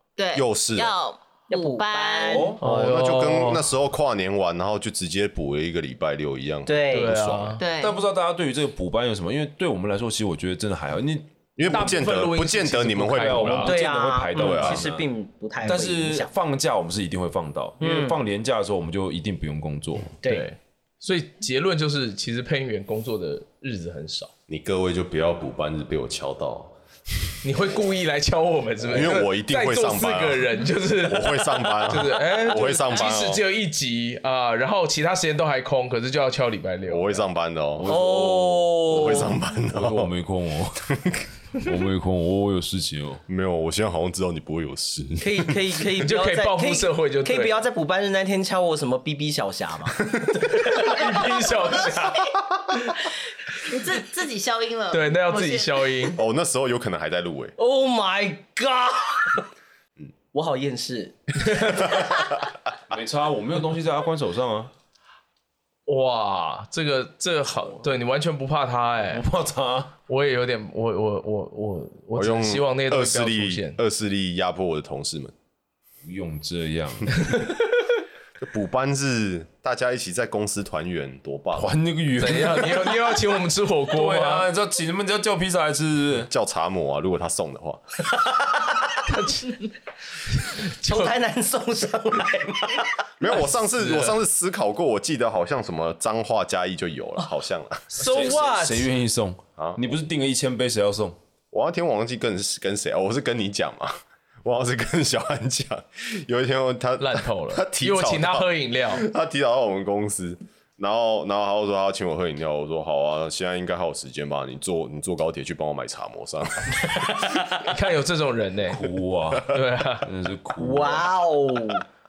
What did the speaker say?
对，又是要要补补班。哦，那就哎跟呦那时候跨年完，然后就直接补了一个礼拜六一样。，对，对爽啊啊，对，哦但不知道大家对于这个补班有什么？因为对我们来说，其实我觉得真的还好，你因为不见大部分得录音不室见其实得你们会不开补我们啦不。见对得啊，会排到嗯啊其实并不太会但影是响，放假我们是一定会放到，因为放年假的时候我们就一定不用工作。对，所以结论就是，其实配音员工作的日子很少。你各位就不要补班日被我敲 到，你会故意来敲我们，是不是？因为我一定会上班在座啊四个人就是 我会上班啊，就是哎，我会上班即使只哦，有一集啊，然后其他时间都还空，可是就要敲礼拜我六。会上班的哦，我哦会，上班的我说我哦。没空哦，我没空，我我有事情哦。没有，我现在好像知道你不会有事。可以可以 可以，你就不要可以再报复以社会就可以对不要在补班日那天敲我什么 BB 小侠 嘛？一拼小 侠，你自自己消音了。对，那要自我己是消音。哦，那时候有可能还在录诶，欸 Oh my god！我嗯好厌世，没差，我没有东西在阿宽手上啊，哇，这个这个好，对你完全不怕他哎、我怕他。我也有点，我我我我我我只用希望那些东恶西不势要出力现。恶势力压迫我的同事们。不用这样，补班日，大家一起在公司团圆，多棒！还那个圆怎样？你又你又要请我们吃火锅 对啊，吗？你知道请你们要叫披萨来吃是不是？叫茶魔啊，如果他送的话，从台南送上来嘛。没有。我上次啊我上次思考过，我记得好像什么脏话加一就有 了，好像啊。 So what？谁愿意送啊你不是订了一千杯，谁要送？我那天忘记跟跟谁啊，我是跟你讲嘛，我好像是跟小安讲。有一天我他烂透了他，提因为我早 请他到喝饮料，他提早到我们公司，然后，然后他就说他要请我喝饮料，我说好啊，现在应该还有时间吧？你坐你坐高铁去帮我买茶磨砂。你看有这种人呢、哭 啊，对啊，真的是哭啊！哇哦，